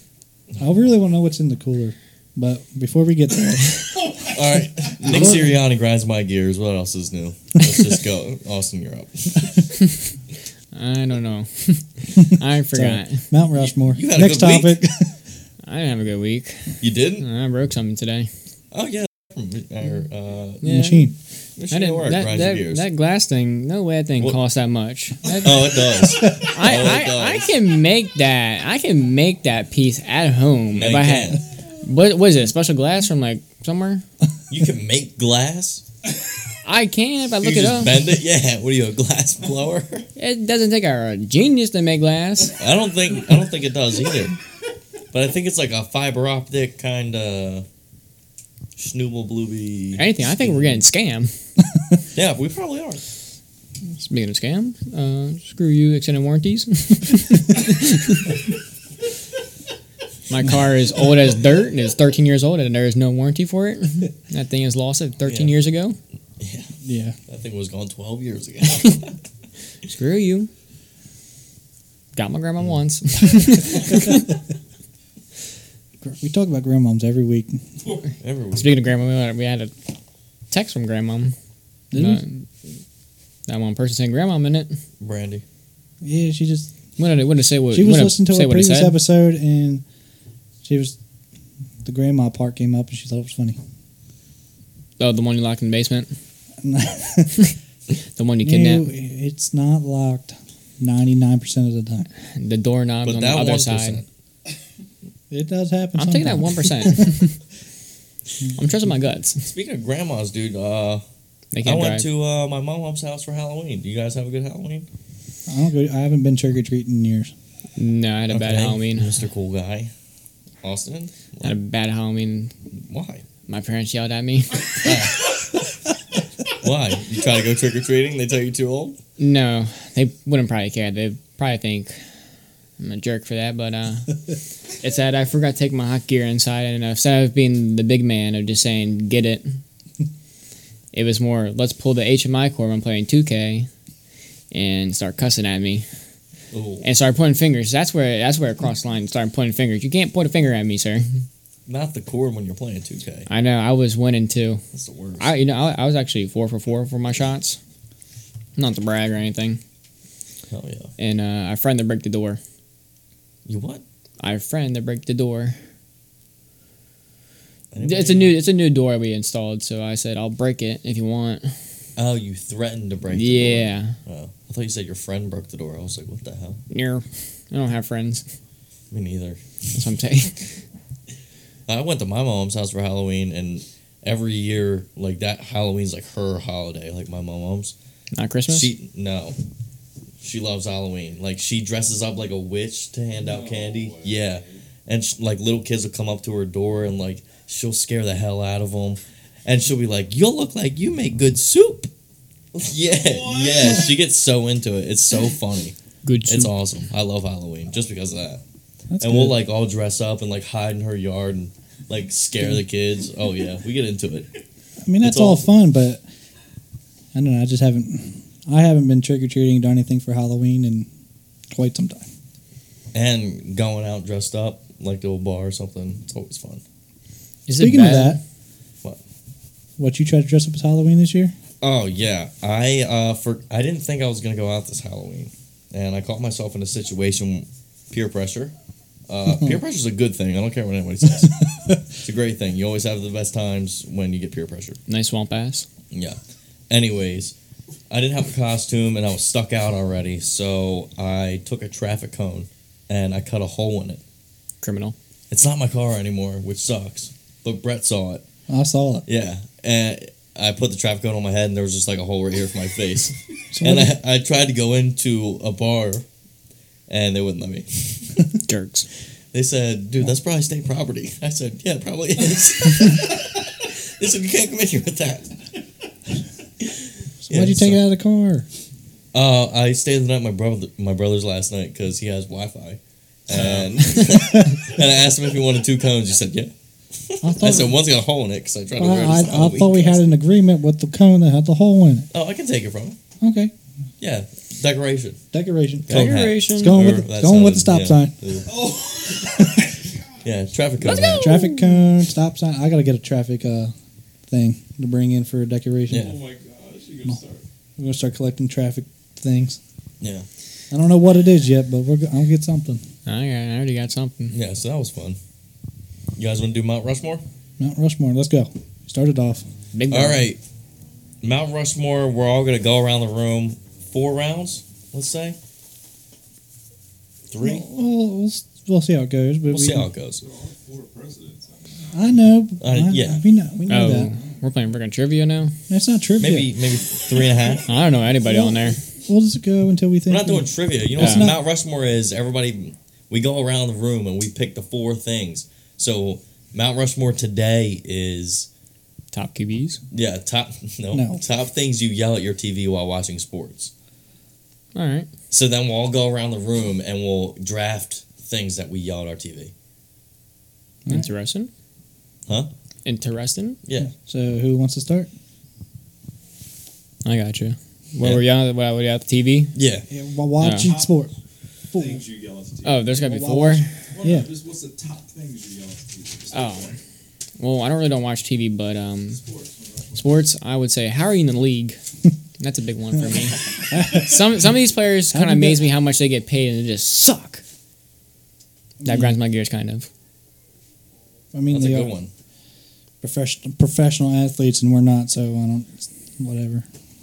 I really want to know what's in the cooler. But before we get there, All right, Nick Sirianni grinds my gears. What else is new? Let's just go. Austin, you're up. I don't know. I forgot. Mount Rushmore. You had a Next good week. topic. I didn't have a good week. You didn't? I broke something today. Oh yeah, from our uh, Yeah. Machine. I machine at didn't, work that, grinds your that, gears. that glass thing, no way that thing What- costs that much. That- oh, it does. I, Oh, it I, I does. can make that. I can make that piece at home No, if you I can't. had. What was it? Special glass from like somewhere? You can make glass. I can if I You look can it just up. bend it. Yeah. What are you, a glass blower? It doesn't take a genius to make glass. I don't think. I don't think it does either. But I think it's like a fiber optic kind of schnooble blooby. Anything. I think we're getting scammed. Yeah, we probably are. Speaking of scam, uh, screw you, extended warranties. My car is old as dirt and it's 13 years old and there is no warranty for it. That thing is lost at 13 Yeah. years ago. Yeah. That thing was gone twelve years ago. Screw you. Got my grandma once. Gr- We talk about grandmoms every week. Every week. Speaking of grandma, we had, we had a text from grandma. Did Uh, that one person saying grandma in it. Brandy. Yeah, she just What did it, what did it say? What, she was what did it listening to say a what it previous said? episode and she was the grandma part came up and she thought it was funny Oh, the one you locked in the basement. No, The one you kidnapped. it's not locked 99% of the time The doorknobs But on the that other one side. percent. it does happen I'm taking that sometimes. one percent. I'm trusting my guts. Speaking of grandmas, dude, uh, They I can't drive. went to uh, my mom's house for Halloween. Do you guys have a good Halloween? I don't go. I haven't been trick or treating in years. no, I had a bad Okay. Halloween. Mr. Cool Guy. Austin? I had a bad Halloween. Why? My parents yelled at me. Why? You try to go trick or treating? They tell you too old? No, they wouldn't probably care. They probably think I'm a jerk for that, but uh, it's that I forgot to take my hot gear inside, and uh, instead of being the big man of just saying "get it," it was more "let's pull the HMI cord." when I'm playing 2K and start cussing at me Ooh. and start pointing fingers. That's where that's where it crossed the line. Start pointing fingers. You can't point a finger at me, sir. Not the cord when you're playing 2K. I know I was winning too. That's the worst. I you know I, I was actually four for four for my shots, not to brag or anything. Hell yeah. And uh, a friend that broke the door. You what? I have a friend that break the door. It's a new it's a new door we installed, so I said I'll break it if you want. Oh, you threatened to break the door. yeah. Oh. I thought you said your friend broke the door. I was like, what the hell? No. I don't have friends. Me neither. That's what I'm saying. I went to my mom's house for Halloween, and every year, like that Halloween's like her holiday, like my mom's. Not Christmas? She no. She loves Halloween. Like she dresses up like a witch to hand out No candy. way. Yeah, and sh like little kids will come up to her door and like she'll scare the hell out of them, and she'll be like, "You'll look like you make good soup." Yeah, What? yeah. She gets so into it. It's so funny. Good It's awesome. I love Halloween just because of that. That's and good. we'll like all dress up and like hide in her yard and like scare the kids. Oh yeah, we get into it. I mean, that's It's all fun, awesome. but I don't know. I just haven't. I haven't been trick or treating, done anything for Halloween in quite some time. And going out dressed up like to a bar or something. It's always fun. Is Speaking it of bad? that, What? What you tried to dress up as Halloween this year? Oh yeah, I uh for I didn't think I was gonna go out this Halloween, and I caught myself in a situation, peer pressure. Uh, peer pressure's a good thing. I don't care what anybody says. it's a great thing. You always have the best times when you get peer pressure. Nice swamp ass. Yeah. Anyways, I didn't have a costume and I was stuck out already, so I took a traffic cone and I cut a hole in it. Criminal. It's not my car anymore, which sucks. But Brett saw it. I saw it. Yeah. And I put the traffic cone on my head and there was just like a hole right here for my face. So and what, did, I, I tried to go into a bar and they wouldn't let me. Jerks. They said, dude, that's probably state property. I said, yeah, it probably is. they said, you can't come in here with that. so why'd you Yeah, take so- it out of the car? Uh, I stayed the night at my brother my brother's last night because he has Wi Fi, and and I asked him if he wanted two cones. He said yeah. I I thought. said one's got a hole in it because I tried to wear Well, this I, I Halloween thought we had an costume." agreement with the cone that had the hole in it. Oh, I can take it from him. Okay, Yeah, decoration. decoration. Cone hat. It's going with Or the- that going with the sounded- stop yeah. Oh, Yeah, traffic cone. hat. Traffic cone, stop sign. I gotta get a traffic uh, thing to bring in for a decoration. Yeah. oh my gosh, you're gonna start. We're gonna start collecting traffic things. Yeah, I don't know what it is yet, but we're go- I'll get something. Alright, I already got something. yeah. So that was fun. You guys want to do Mount Rushmore? Mount Rushmore. Let's go. Start it off. Big All right, Mount Rushmore. We're all gonna go around the room four rounds. Let's say three. Well, we'll, we'll, s- we'll see how it goes. But We'll we see can- how it goes. There are four presidents. I mean, I know. Uh, I- yeah. we know. We know Oh, that. we're playing freaking trivia now? That's not trivia. Maybe maybe three and a half. I don't know anybody on there. We'll just go until we We're think. not doing trivia. You know Yeah. what It's not- Mount Rushmore is? Everybody, we go around the room and we pick the four things. So Mount Rushmore today is Top QBs. yeah top no, No. top things you yell at your TV while watching sports. Alright. So then we'll all go around the room and we'll draft things that we yell at our TV. Alright. Interesting. Huh? Interesting? Yeah, So who wants to start? I got you. What Yeah. were you on? What were you at the TV? yeah. Yeah, while watching Yeah. sport. Four. Things you yell at the Oh, TV. there's got to be Well, four. Well, yeah. no, just what's the top things you yell at the TV? Just Oh. like Well, I don't really don't watch TV, but um, Sports. sports. I would say, how are you in the league? That's a big one for me. some some of these players How kind of did amaze that- me how much they get paid and they just suck. That grinds my gears, kind of. I mean, That's a they good are one. professional professional athletes, and we're not. So I don't. Whatever.